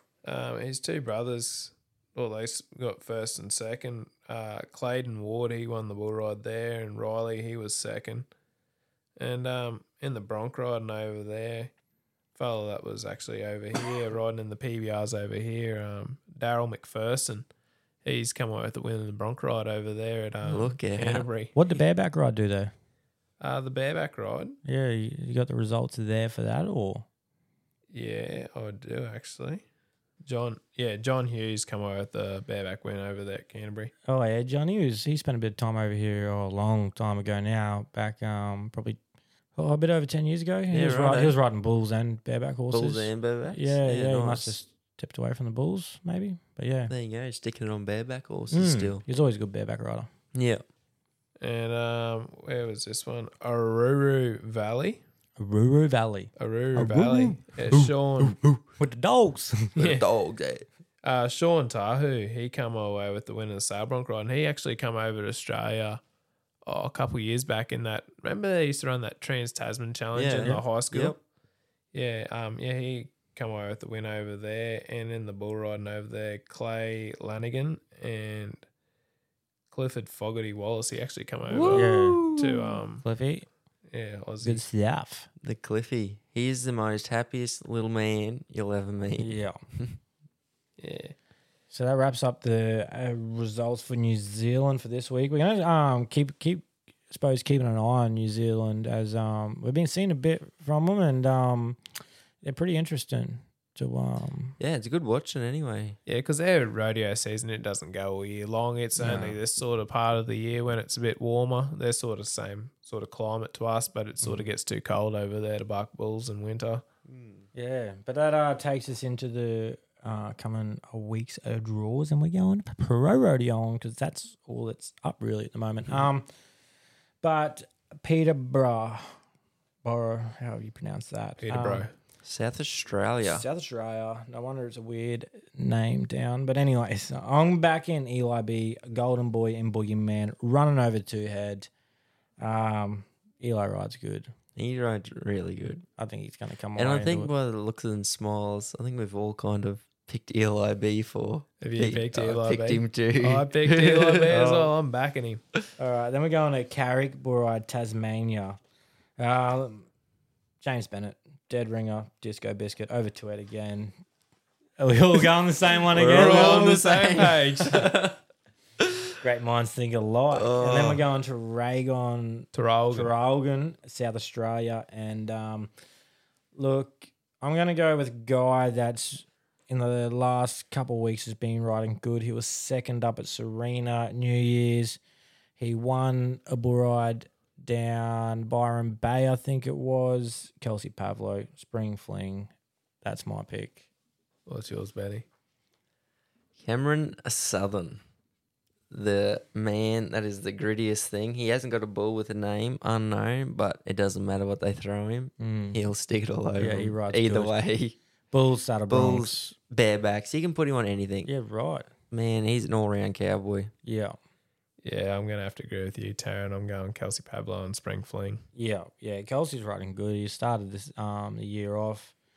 um, his two brothers. Well, they s- got first and second. Uh, Clayton Ward, he won the bull ride there, and Riley, he was second. And um, in the bronc riding over there, fellow that was actually over here riding in the PBRs over here, um, Daryl McPherson, he's come away with the win in the bronc ride over there at um, Look out. Canterbury. what the bareback ride do though? Uh, the bareback ride. Yeah, you, you got the results there for that or Yeah, I do actually. John, yeah, John Hughes come over with the bareback win over there at Canterbury. Oh yeah, Johnny was he spent a bit of time over here oh, a long time ago now, back um probably oh, a bit over ten years ago. He Yeah, was right, riding, eh? he was riding bulls and bareback horses. Bulls and Bearback. Yeah, yeah, he must have stepped away from the bulls, maybe. But yeah. There you go, sticking it on bareback horses Hmm. Mm, still. He was always a good bareback rider. Yeah. And um, where was this one? Aruru Valley. Ruru Valley. Aruru Aruru. Valley. Yeah, Sean, With the dogs. With Yeah. a dog there. uh, Sean Tahu, he come away with the win in the Sail Bronc ride. And he actually come over to Australia oh, a couple years back in that. Remember they used to run that Trans Tasman Challenge Yeah. in the Yep. high school. Yep. Yeah, um, yeah, he come away with the win over there, and in the bull riding over there, Clay Lanigan and Clifford Fogarty Wallace. He actually come over yeah. to um, Cliffy. yeah, Aussie. Good stuff. The Cliffy. He is the most happiest little man you'll ever meet. Yeah. Yeah, So that wraps up the uh, results for New Zealand for this week. We're gonna um keep keep I suppose keeping an eye on New Zealand as um we've been seeing a bit from them and um they're pretty interesting to um Yeah, it's good watching anyway. yeah, because their rodeo season it doesn't go all year long. It's only No. this sort of part of the year when it's a bit warmer. They're sort of same sort of climate to us, but it sort of gets too cold over there to buck bulls in winter. yeah. But that uh takes us into the uh coming a week's uh, draws and we're going pro rodeo on because that's all that's up really at the moment. Um, but Peterborough, Borough, how you pronounce that? Peterborough. Um, South Australia. South Australia. No wonder it's a weird name down. But anyway, so I'm back in Eli B, Golden Boy and Boogeyman, running over two head. Um, Eli rides good. He rides really good. I think he's going to come. and all I into think it. by the looks and smiles, I think we've all kind of picked Eli B for. Have you He- picked I Eli picked B? Oh, him too. I picked Eli B as well. I'm backing him. All right, then we're going to Carrick, Burride, Tasmania. Uh, James Bennett, Dead Ringer, Disco Biscuit, over to it again. Are we all going the same one again? We're all on the same page. Great minds think alike. And Uh. then we're going to Raygon, Terrell. Traralgon, South Australia. And um, look, I'm going to go with a guy that's in the last couple of weeks has been riding good. He was second up at Serena New Year's. He won a bull ride down Byron Bay, I think it was. Kelsey Pavlo, Spring Fling. That's my pick. What's yours, Betty? Cameron Southern, the man that is the grittiest thing. He hasn't got a bull with a name unknown, but it doesn't matter what they throw him. He'll stick it all over. Yeah, he him. rides Either good. way, Mm. Bulls out of Bronx. bulls, barebacks. You can put him on anything. Yeah, right. Man, he's an all-round cowboy. Yeah. Yeah, I'm gonna have to agree with you, Taryn. I'm going Kelsey Pablo and Spring Fling. Yeah, yeah. Kelsey's riding good. He started this um the year off,